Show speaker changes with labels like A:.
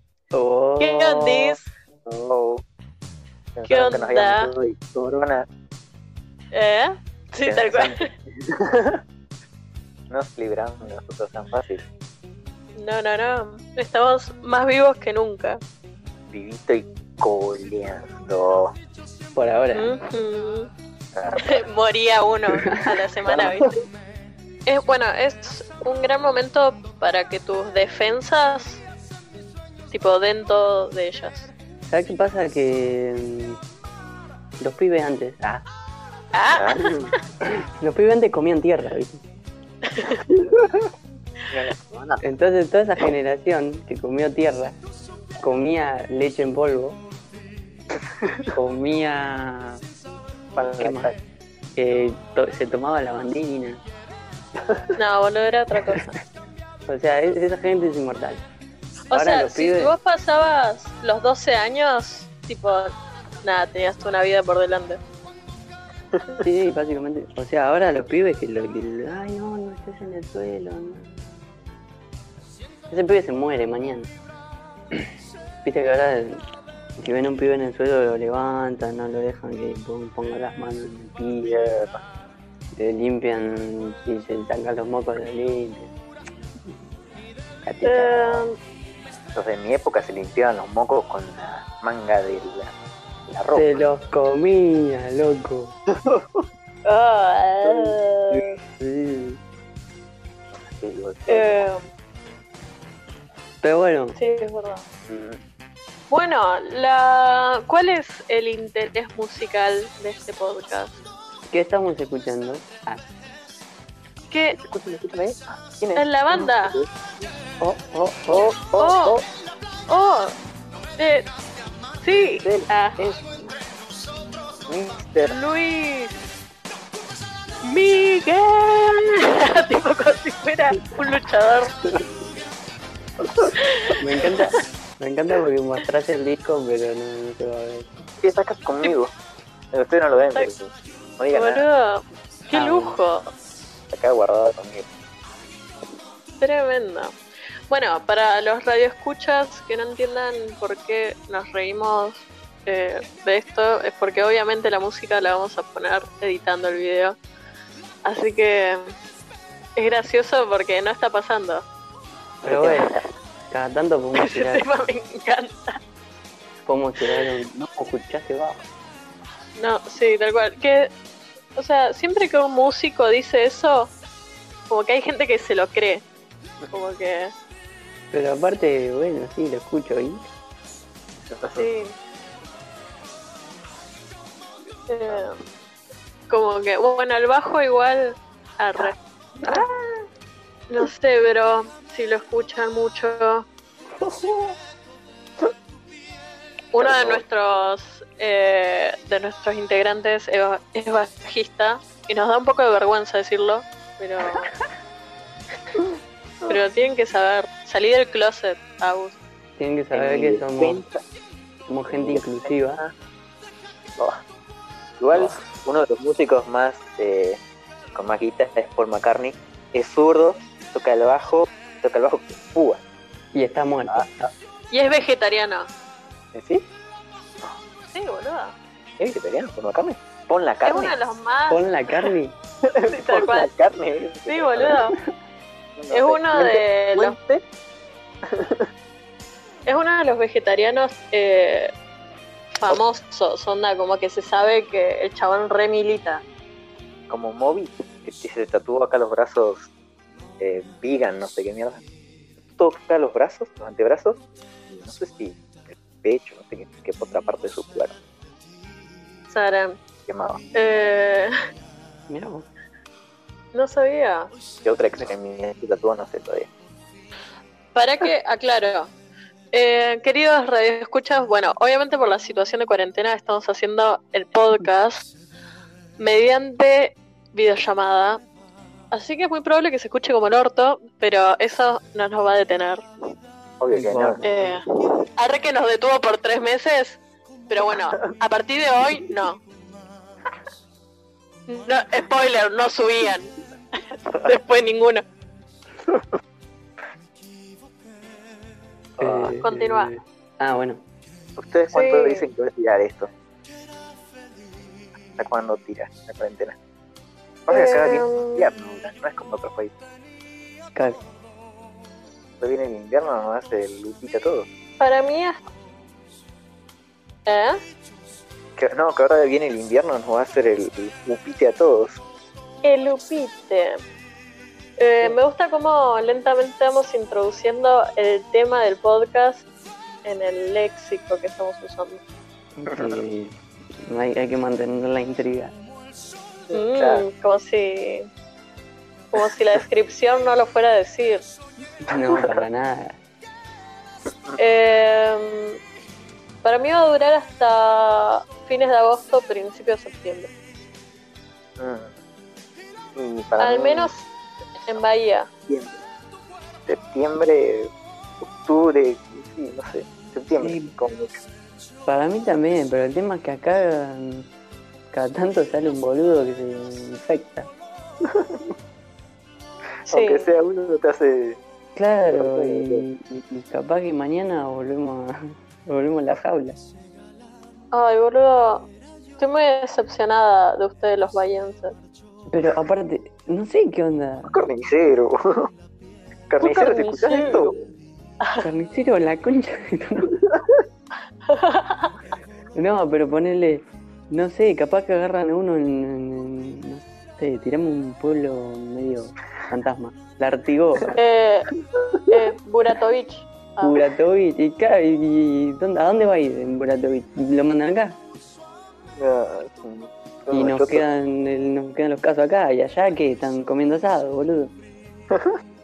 A: Oh,
B: ¿Qué ondis?
A: Oh.
B: ¿Qué
A: Pensaron que nos
B: onda?
A: habíamos ido de corona.
B: ¿Eh? Sí, tal cual.
A: Pensaron- Nos libramos nosotros tan fácil.
B: No, no, no. Estamos más vivos que nunca.
A: Vivito y coleando. Por ahora.
B: Ujú.
A: Ah,
B: Moría uno a la semana, ¿viste? Es, bueno, es un gran momento para que tus defensas, tipo, den todo de ellas.
C: ¿Mm? ¿Sabes qué pasa? Que mm, los pibes antes, ah,
B: Ah,
C: los pibes antes comían tierra, ¿viste?
A: bueno,
C: Entonces toda esa generación que comió tierra, comía leche en polvo, comía,
A: para
C: ¿Qué más? eh, to- se tomaba la bandina.
B: no, boludo, era otra cosa.
C: O sea, es- esa gente es inmortal.
B: O
C: Ahora
B: sea,
C: los
B: si
C: pibes-
B: vos pasabas los 12 años, tipo, nada, tenías toda una vida por delante.
C: Sí, sí, básicamente. O sea, ahora los pibes que, lo, que lo- ay no, no estés en el suelo. no. Ese pibe se muere mañana. Viste que ahora el- si ven un pibe en el suelo lo levantan, no lo dejan que pon- ponga las manos en el piso, le limpian y se sacan los mocos de limpia. La teta.
B: Eh,
A: Los de mi época se limpiaban los mocos con la manga de la, la ropa.
C: Se los comía, loco.
B: Eh, ah, eh.
C: Sí.
A: Sí, lo-
B: Eh,
C: Pero bueno,
B: sí, es verdad.
A: Mm,
B: Bueno, la... ¿cuál es el interés musical de este podcast?
C: ¿qué estamos escuchando? Ah, ¿Eh?
B: Que
A: Escúchame, escúchame. ¿Quién
B: es la banda.
A: mm,
C: oh, oh, oh.
A: Oh, oh, oh.
B: Oh, eh, sí, ah,
A: Mister
B: Luis Miguel, tipo como si fuera un luchador.
C: Me encanta, me encanta porque mostraste el disco, pero no, no se va a ver.
A: ¿Qué sacas conmigo? Ustedes no lo ven, pero no digan nada.
B: Boludo, qué
C: Ah,
B: lujo,
A: Acá guardado conmigo.
B: tremendo. Bueno, para los radioescuchas que no entiendan por qué nos reímos eh, de esto, es porque obviamente la música la vamos a poner editando el video. Así que es gracioso porque no está pasando.
C: Pero bueno, cada tanto podemos
B: Ese
C: tirar,
B: tema me encanta.
C: podemos tirar un. No, escuchaste bajo.
B: No, sí, tal cual. Que, o sea, siempre que un músico dice eso, como que hay gente que se lo cree. Como que,
C: Pero aparte, bueno, sí, lo escucho y.
B: sí. Eh, como que, bueno, el bajo igual arre. No sé, pero si lo escuchan mucho. Uno de nuestros eh, de nuestros integrantes es ba- es bajista y nos da un poco de vergüenza decirlo, pero pero tienen que saber salir del closet, Agus.
C: Tienen que saber que somos, somos gente inclusiva.
A: Oh. Igual, uno de los músicos más eh, con más guita es Paul McCartney. Es zurdo, toca el bajo, toca el bajo con púa.
C: Y está muerto.
B: Y es vegetariano.
A: ¿Sí?
B: Sí, boludo.
A: ¿Es vegetariano? ¿Paul McCartney? Pon la
B: Es
A: carne.
B: uno de los más
C: Pon la carne.
B: sí, tal
A: Pon la
B: cual.
A: carne.
B: Sí, boludo. Es uno de los
A: Fuente
B: los vegetarianos eh, famosos, onda, como que se sabe que el chabón re milita.
A: Como Moby, que se tatuó acá los brazos eh, vegan, no sé qué mierda. Toca los brazos, los antebrazos, y no sé si el pecho, no sé qué, qué otra parte de su cuerpo
B: Sara,
A: quemaba.
B: eh,
C: Mirá vos.
B: no sabía.
A: ¿Qué otra extremidad se tatuó? No sé todavía.
B: Para que aclaro. Eh, queridos radioescuchas, bueno, obviamente por la situación de cuarentena estamos haciendo el podcast mediante videollamada. Así que es muy probable que se escuche como el orto, pero eso no nos va a detener.
A: Obvio que no.
B: Eh, arre que nos detuvo por tres meses, pero bueno, a partir de hoy no. No, spoiler, no subían. Después ninguno.
A: Ah,
C: Eh,
B: Continúa.
C: Ah, bueno.
A: ¿Ustedes cuánto
B: Sí.
A: dicen que voy a tirar esto? ¿Hasta cuándo tiras la cuarentena? Pasa que acá
B: Eh,
A: viene el invierno, no es como otros países.
C: Claro.
A: Acá viene el invierno, no hace lupita todo.
B: Para mí hasta... ¿Eh?
A: Que- no, que ahora viene el invierno, nos va a hacer el, el upite a todos.
B: El upite. Eh, me gusta cómo lentamente vamos introduciendo el tema del podcast en el léxico que estamos usando.
C: Eh, hay, hay que mantener la intriga.
B: Mm,
A: Claro.
B: Como si como si la descripción no lo fuera a decir.
C: No, para nada.
B: Eh, para mí va a durar hasta fines de agosto, principios de septiembre.
A: Mm. Y para
B: Al
A: mí,
B: menos en Bahía.
A: Septiembre, septiembre, octubre, sí, no sé. Septiembre,
C: Sí.
A: como mucho.
C: Para mí también, pero el tema es que acá mm, cada tanto sale un boludo que se infecta.
B: Sí.
A: Aunque sea uno, te hace.
C: Claro, y, y- y capaz que mañana volvemos a, volvemos a la jaula.
B: Ay, boludo. Estoy muy decepcionada de ustedes los bahienses.
C: Pero aparte, no sé qué onda.
A: Carnicero. Carnicero, ¿te escuchás
B: carnicero.
A: esto?
C: Carnicero, la concha de tu- No, pero ponerle, no sé, capaz que agarran a uno en, en- en- no sé, tiramos un pueblo medio fantasma. La Artigoba,
B: Eh, eh, Buratovich. Ah.
C: Buratovich, y, claro, y, y ¿dónde- ¿a dónde va a ir en Buratovich? ¿Lo mandan acá?
A: Ah, sí.
C: Y
A: No, yo
C: nos quedan, el- nos quedan los casos acá y allá que están comiendo asado, boludo.